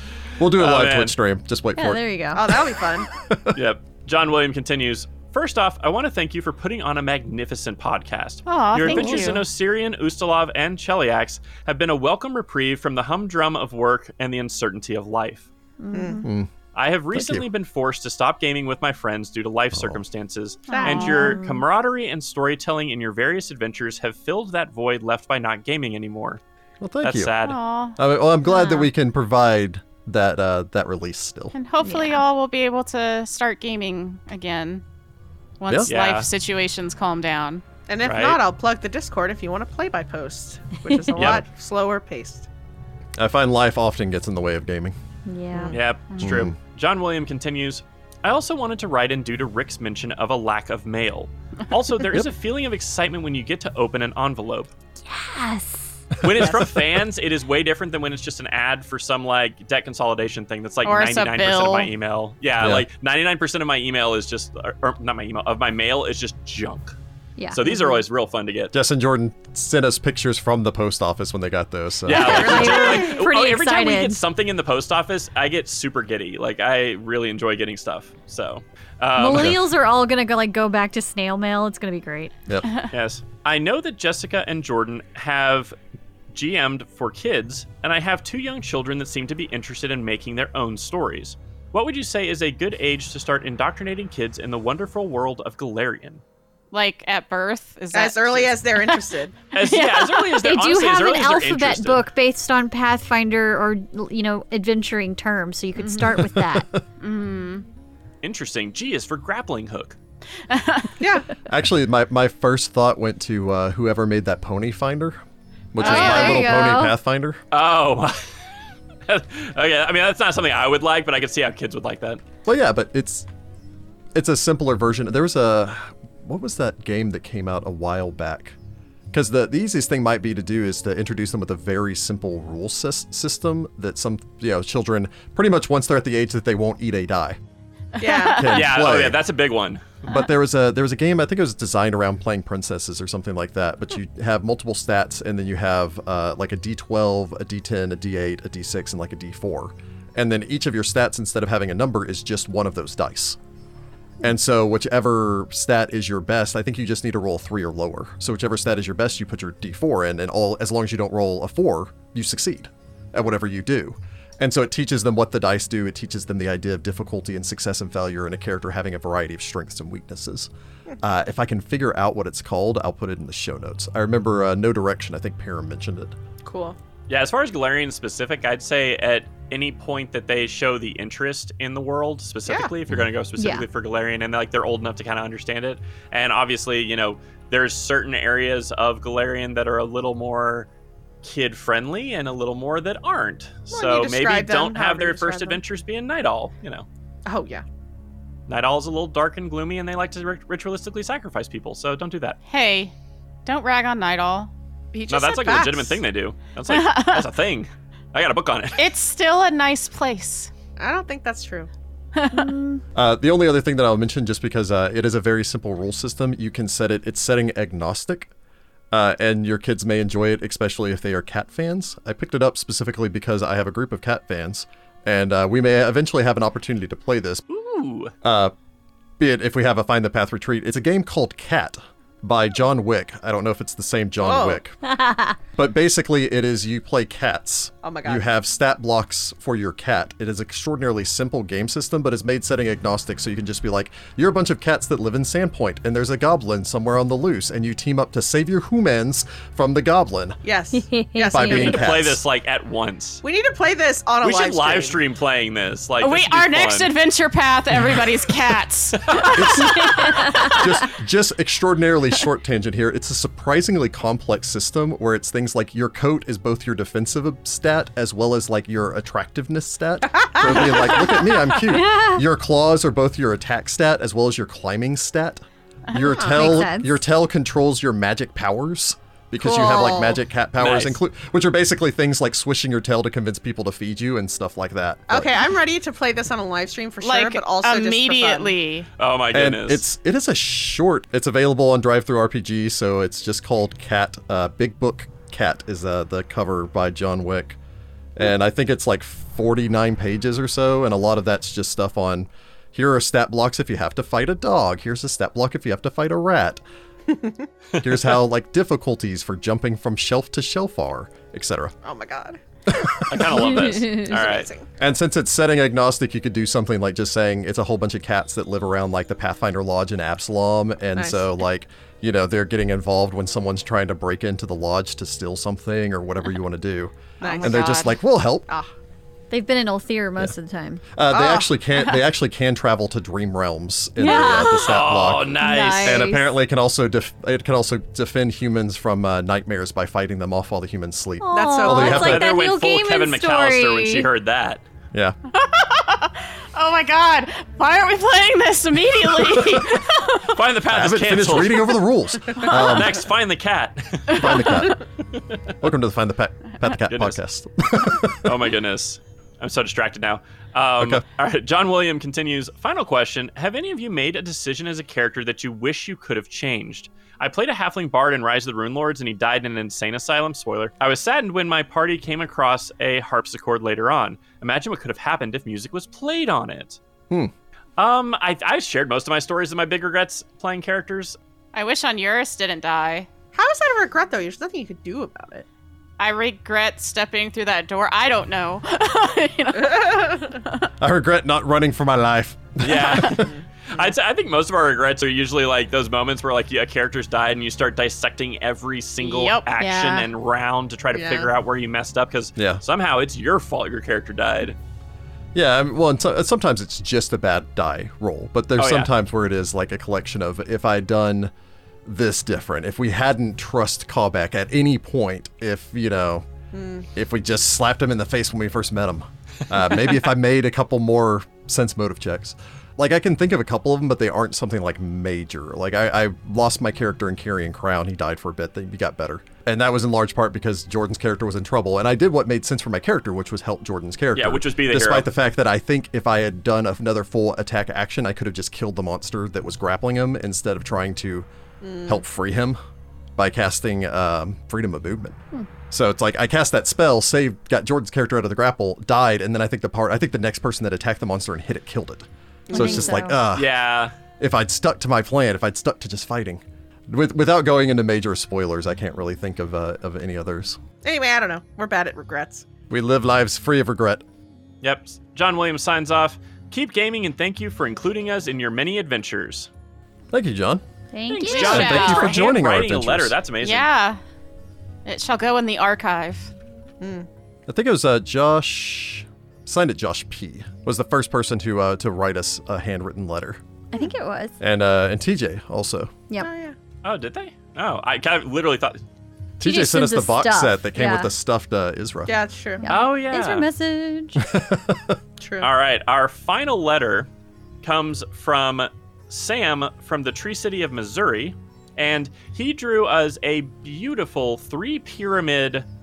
We'll do a live Oh, man. Twitch stream. Just wait Yeah, for it. there you go. Oh, that'll be fun. yep. John William continues. First off, I want to thank you for putting on a magnificent podcast. Aw, Your thank adventures you. in Osirian, Ustalav, and Cheliax have been a welcome reprieve from the humdrum of work and the uncertainty of life. Mm-hmm. Mm. I have recently been forced to stop gaming with my friends due to life circumstances, and your camaraderie and storytelling in your various adventures have filled that void left by not gaming anymore. Well, thank That's you. sad. Aw. I mean, well, I'm glad that we can provide that uh, that release still. And hopefully all will be able to start gaming again once Yeah. Yeah. life situations calm down. And if Right. not, I'll plug the Discord if you want to play by post, which is a lot slower paced. I find life often gets in the way of gaming. yeah. Yep, it's true. John William continues. I also wanted to write in due to Rick's mention of a lack of mail. Also, there is a feeling of excitement when you get to open an envelope. Yes. When it's from fans, it is way different than when it's just an ad for some like debt consolidation thing that's like Or it's a 99% of my bill. email. Yeah, Yeah. like 99% of my email is just or, or not my email, of my mail is just junk. Yeah. So these are always real fun to get. Jess and Jordan sent us pictures from the post office when they got those. So. Yeah, like, Really? legit, like, Pretty oh, every time we excited. get something in the post office, I get super giddy. Like I really enjoy getting stuff. So, um, Millennials are all gonna go like go back to snail mail. It's gonna be great. Yep. Yes. I know that Jessica and Jordan have GM'd for kids, and I have two young children that seem to be interested in making their own stories. What would you say is a good age to start indoctrinating kids in the wonderful world of Galarian? Like at birth, is that As early as they're interested. As, yeah. as early as They they're, honestly, do as have early an as they're alphabet interested. book based on Pathfinder or you know adventuring terms, so you Mm-hmm. could start with that. Interesting. G is for grappling hook. yeah. Actually, my, my first thought went to uh, whoever made that pony finder, which Oh, is yeah, my there little you pony go. pathfinder. Oh. okay. I mean, that's not something I would like, but I could see how kids would like that. Well, yeah, but it's it's a simpler version. There was a what was that game that came out a while back Because the, the easiest thing might be to do is to introduce them with a very simple rule sys- system that some you know children pretty much once they're at the age that they won't eat a die. Yeah. Can yeah, play. oh yeah, that's a big one. But there was a there was a game I think it was designed around playing princesses or something like that. But you have multiple stats and then you have uh, like a D12, a D10, a D8, a D6, and like a D4, and then each of your stats instead of having a number is just one of those dice. And so whichever stat is your best, I think you just need to roll three or lower. So whichever stat is your best, you put your D4 in, and all as long as you don't roll a four, you succeed at whatever you do. And so it teaches them what the dice do. It teaches them the idea of difficulty and success and failure, and a character having a variety of strengths and weaknesses. Uh, if I can figure out what it's called, I'll put it in the show notes. I remember uh, No Direction. I think Param mentioned it. Cool. Yeah, as far as Galarian specific, I'd say at any point that they show the interest in the world specifically, if you're going to go specifically for Galarian, and like they're old enough to kind of understand it, and obviously, you know, there's certain areas of Galarian that are a little more kid friendly and a little more that aren't. so you maybe describe them don't have however you their first describe them. adventures be in Night Owl. You know, Oh yeah. Night Owl's a little dark and gloomy, and they like to rit- ritualistically sacrifice people. So don't do that. Hey, don't rag on Night Owl. He just No, that's said like a facts. legitimate thing they do. That's like that's a thing. I got a book on it. It's still a nice place. I don't think that's true. Uh, the only other thing that I'll mention, just because uh, it is a very simple rule system, you can set it. It's setting agnostic, uh, and your kids may enjoy it, especially if they are cat fans. I picked it up specifically because I have a group of cat fans, and uh, we may eventually have an opportunity to play this. Ooh. Uh, be it if we have a Find the Path retreat. It's a game called Cat by John Wick. I don't know if it's the same John Oh. Wick, but basically, it is you play cats. Oh my God. You have stat blocks for your cat. It is extraordinarily simple game system, but it's made setting agnostic, so you can just be like, you're a bunch of cats that live in Sandpoint, and there's a goblin somewhere on the loose, and you team up to save your humans from the goblin Yes. yes. by we, being need cats. Play this like at once. we need to play this on a we live should live stream playing this. Like we this would be our next fun. adventure path. Everybody's cats. just just extraordinarily short tangent here. It's a surprisingly complex system where it's things like your coat is both your defensive stat as well as like your attractiveness stat. For being like, look at me, I'm cute. Your claws are both your attack stat as well as your climbing stat. Oh, Your tail sense. your tail controls your magic powers. Because you have like Cool. magic cat powers, Nice. inclu- which are basically things like swishing your tail to convince people to feed you and stuff like that. But- Okay, I'm ready to play this on a live stream for sure, like but also immediately. Oh my and goodness! it's it is a short. It's available on Drive Through RPG, so it's just called Cat. Uh, Big Book Cat is uh, the cover by John Wick, and I think it's like 49 pages or so, and a lot of that's just stuff on. Here are stat blocks if you have to fight a dog. Here's a stat block if you have to fight a rat. Here's how like difficulties for jumping from shelf to shelf are, etc. for fun. Oh my god. I kind of love this. All right, Amazing. Oh And since it's setting agnostic, you could do something like just saying it's a whole bunch of cats that live around like the Pathfinder Lodge in Absalom, and Nice. so like you know they're getting involved when someone's trying to break into the lodge to steal something or whatever you want to do, Nice. my and they're just God. like we'll help. They've been in Ulthir most of the time. Uh, they actually can they actually can travel to dream realms in the, uh, the stat oh block. nice. And apparently, it can also def- it can also defend humans from uh, nightmares by fighting them off while the humans sleep. That's so Aw, cool. you it's have like to- that Heather Neil went full Gaiman Kevin McAllister when she story. heard that. Yeah, Oh my god! Why aren't we playing this immediately? Find the I path is haven't finished canceled. reading over the rules. Um, Next, find the cat. Find the Cat. Welcome to the Find the Pat, Pat the Cat Goodness. podcast. oh my goodness, I'm so distracted now. Um, Okay. All right, John William continues. Final question: Have any of you made a decision as a character that you wish you could have changed? I played a halfling bard in Rise of the Rune Lords, and he died in an insane asylum. Spoiler. I was saddened when my party came across a harpsichord later on. Imagine what could have happened if music was played on it. Hmm. Um, I, I shared most of my stories and my big regrets playing characters. I wish Onuris didn't die. How is that a regret though? There's nothing you could do about it. I regret stepping through that door. I don't know. You know? I regret not running for my life. Yeah. I'd say, I think most of our regrets are usually like those moments where like yeah, a character's died and you start dissecting every single Yep. action Yeah. and round to try to Yeah. figure out where you messed up because Yeah. somehow it's your fault your character died. Yeah, I mean, well, and so, and sometimes it's just a bad die roll, but there's Oh, yeah. sometimes where it is like a collection of if I'd done this different, if we hadn't trust Callback at any point, if, you know, if we just slapped him in the face when we first met him, uh, maybe if I made a couple more sense motive checks. Like I can think of a couple of them, but they aren't something like major. Like I, I lost my character in Carrying Crown. He died for a bit. Then he got better, and that was in large part because Jordan's character was in trouble, and I did what made sense for my character, which was help Jordan's character. Yeah, which was be the despite hero. the fact that I think if I had done another full attack action, I could have just killed the monster that was grappling him instead of trying to Mm. help free him by casting um, Freedom of Movement. Hmm. So it's like I cast that spell, saved, got Jordan's character out of the grapple, died, and then I think the part, I think the next person that attacked the monster and hit it killed it. So it's think just so. like, ah, Yeah. if I'd stuck to my plan, if I'd stuck to just fighting. With, without going into major spoilers, I can't really think of uh, of any others. Anyway, I don't know. We're bad at regrets. We live lives free of regret. Yep. John Williams signs off. Keep gaming and thank you for including us in your many adventures. Thank you, John. Thank Thanks, you. John. John, Thank you for joining our handwriting a letter. adventures. That's amazing. Yeah. It shall go in the archive. I think it was uh, Josh, signed it Josh P, was the first person to uh, to write us a handwritten letter, I think it was. and uh, and TJ also. Oh Yep. yeah. Oh, did they? Oh, I, I literally thought. TJ, TJ sent us sends the us box stuff, set that came yeah. with the stuffed uh, Isra. Yeah, it's true. Yeah. Oh, yeah. Thanks for message. True. All right, our final letter comes from Sam from the Tree City of Missouri, and he drew us a beautiful three pyramid